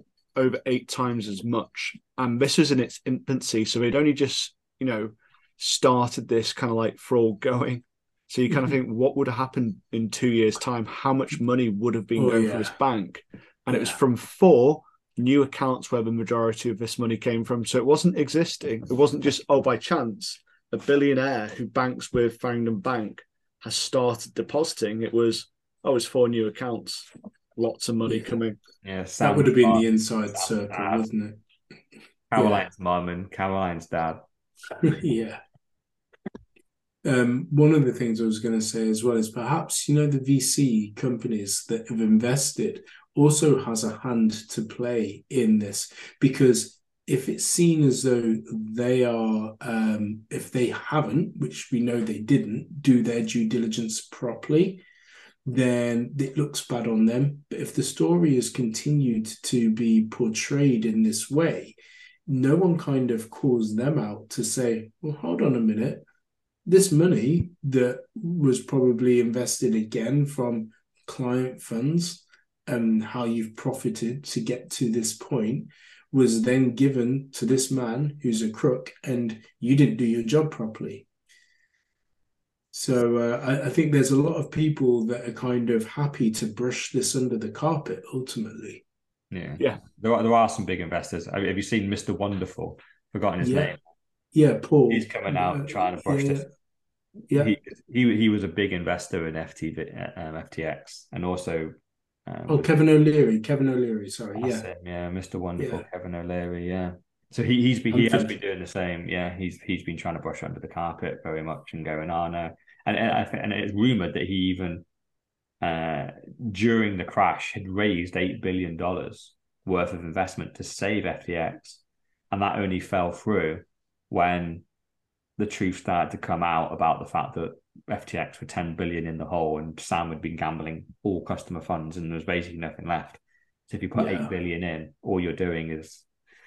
over eight times as much. And this was in its infancy, so they'd only just you know started this kind of like fraud going. So you kind of think, what would have happened in two years' time? How much money would have been Oh, going yeah. for this bank? And it was from four new accounts where the majority of this money came from. So it wasn't existing. It wasn't just, oh, by chance, a billionaire who banks with Farringdon Bank has started depositing. It was, oh, it's four new accounts, lots of money Yeah. coming. Yeah, that would have been Sam- the inside Sam- circle, Sam- wasn't it? Caroline's mum and Caroline's dad. yeah. Um, one of the things I was going to say as well is perhaps you know the VC companies that have invested also has a hand to play in this because if it's seen as though they are um, if they haven't which we know they didn't do their due diligence properly then it looks bad on them. But if the story has continued to be portrayed in this way, no one kind of calls them out to say, well, hold on a minute. This money that was probably invested again from client funds and how you've profited to get to this point was then given to this man who's a crook and you didn't do your job properly. So uh, I, I, think there's a lot of people that are kind of happy to brush this under the carpet ultimately. Yeah, yeah. There are there are some big investors. Have you seen Mister Wonderful? Forgotten his yeah. name. Yeah, Paul. He's coming out uh, trying to brush yeah. this. Yeah, he, he he was a big investor in FTV, um, FTX, and also. Um, oh, Kevin O'Leary. Kevin O'Leary. Sorry. Yeah. Him, yeah, Mr. Wonderful, yeah. Kevin O'Leary. Yeah. So he he's been, he has been doing the same. Yeah, he's he's been trying to brush under the carpet very much and going, oh no, and and I think and it's rumored that he even uh, during the crash had raised eight billion dollars worth of investment to save FTX, and that only fell through when the truth started to come out about the fact that FTX were 10 billion in the hole and Sam had been gambling all customer funds and there was basically nothing left. So if you put yeah. 8 billion in, all you're doing is